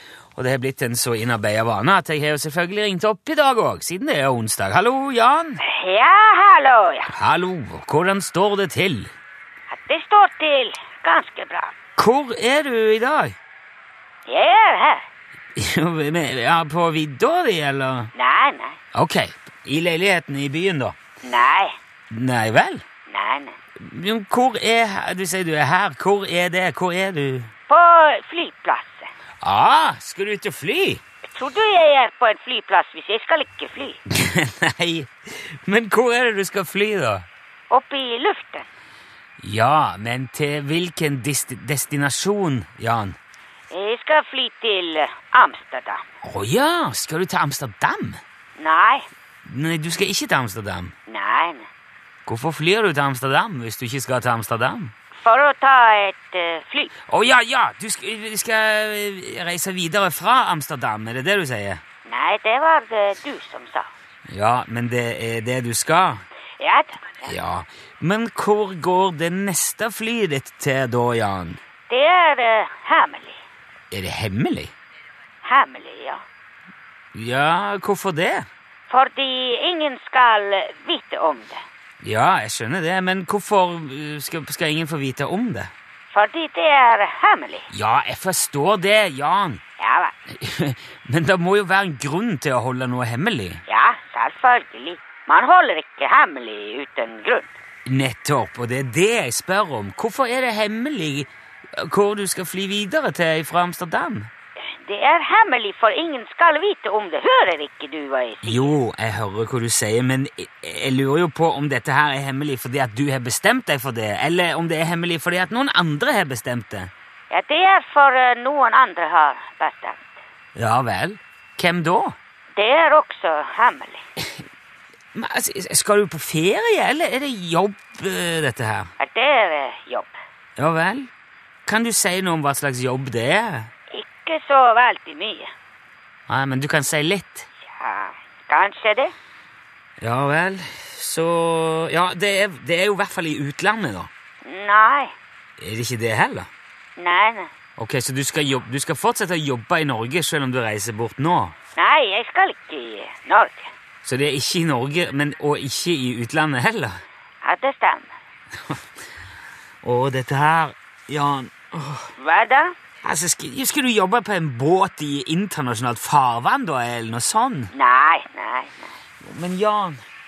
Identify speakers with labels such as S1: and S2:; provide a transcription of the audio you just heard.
S1: Og det har blitt en så innarbeida vane at jeg har jo selvfølgelig ringt opp i dag òg, siden det er onsdag. Hallo, Jan.
S2: Ja, hallo, ja.
S1: Hallo. Hvordan står det til?
S2: Det står til ganske bra.
S1: Hvor er du i dag?
S2: Jeg er her.
S1: Jo, men- ja, på vidda di, eller?
S2: Nei, nei.
S1: Ok. I leiligheten i byen, da?
S2: Nei,
S1: Nei vel?
S2: nei, nei.
S1: Jo, Hvor er he- Du sier du er her. Hvor er det? Hvor er du?
S2: På flyplasset.
S1: Ah, skal du ut og fly?
S2: Tror du jeg er på en flyplass hvis jeg skal ikke fly?
S1: Nei, men hvor er det du skal fly, da?
S2: Opp i luften.
S1: Ja, men til hvilken dis destinasjon, Jan?
S2: Jeg skal fly til eh, Amsterdam.
S1: Å ja, skal du til Amsterdam?
S2: Nei,
S1: Nei, du skal ikke til Amsterdam.
S2: nei, nei.
S1: Hvorfor flyr du til Amsterdam hvis du ikke skal til Amsterdam?
S2: For å ta et eh, fly.
S1: Å ja, ja, du skal, du skal reise videre fra Amsterdam, er det det du sier?
S2: Nei, det var det du som sa.
S1: Ja, men det er det du skal.
S2: Ja da. ja.
S1: Ja, men hvor går det neste flyet ditt til da, Jan?
S2: Det er eh, hemmelig.
S1: Er det hemmelig?
S2: Hemmelig, ja.
S1: Ja, hvorfor det?
S2: Fordi ingen skal eh, vite om det.
S1: Ja, jeg skjønner det, men hvorfor uh, skal, skal ingen få vite om det?
S2: Fordi det er hemmelig.
S1: Ja, jeg forstår det, Jan.
S2: Ja vel.
S1: men det må jo være en grunn til å holde noe hemmelig.
S2: Ja, selvfølgelig. Man holder ikke hemmelig uten grunn.
S1: Nettopp, og det er det jeg spør om. Hvorfor er det hemmelig eh, hvor du skal fly videre til fra Amsterdam?
S2: Det er hemmelig, for ingen skal vite om det. Hører ikke du hva jeg sier?
S1: Jo, jeg hører hva du sier, men jeg, jeg lurer jo på om dette her er hemmelig fordi at du har bestemt deg for det, eller om det er hemmelig fordi at noen andre har bestemt det.
S2: Ja, det er for eh, noen andre har bestemt.
S1: Ja vel. Hvem da?
S2: Det er også hemmelig.
S1: Men, altså, skal du på ferie, eller er det jobb, eh, dette her?
S2: Ja, det er eh, jobb.
S1: Ja vel. Kan du si noe om hva slags jobb det er?
S2: Ikke så veldig mye.
S1: Nei, men du kan si litt.
S2: Ja, kanskje det.
S1: Ja vel. Så Ja, det er, det er jo i hvert fall i utlandet, da.
S2: Nei,
S1: Er det ikke det heller?
S2: nei, nei.
S1: Ok, Så du skal, jobb, du skal fortsette å jobbe i Norge selv om du reiser bort nå?
S2: Nei, jeg skal ikke i Norge.
S1: Så det er ikke i Norge, men, og ikke i utlandet heller?
S2: Ja, det stemmer.
S1: Å, dette her Jan
S2: Hva da?
S1: Altså, skal, skal du jobbe på en båt i internasjonalt farvann, da, eller noe sånt?
S2: Nei, nei, nei.
S1: Men Jan,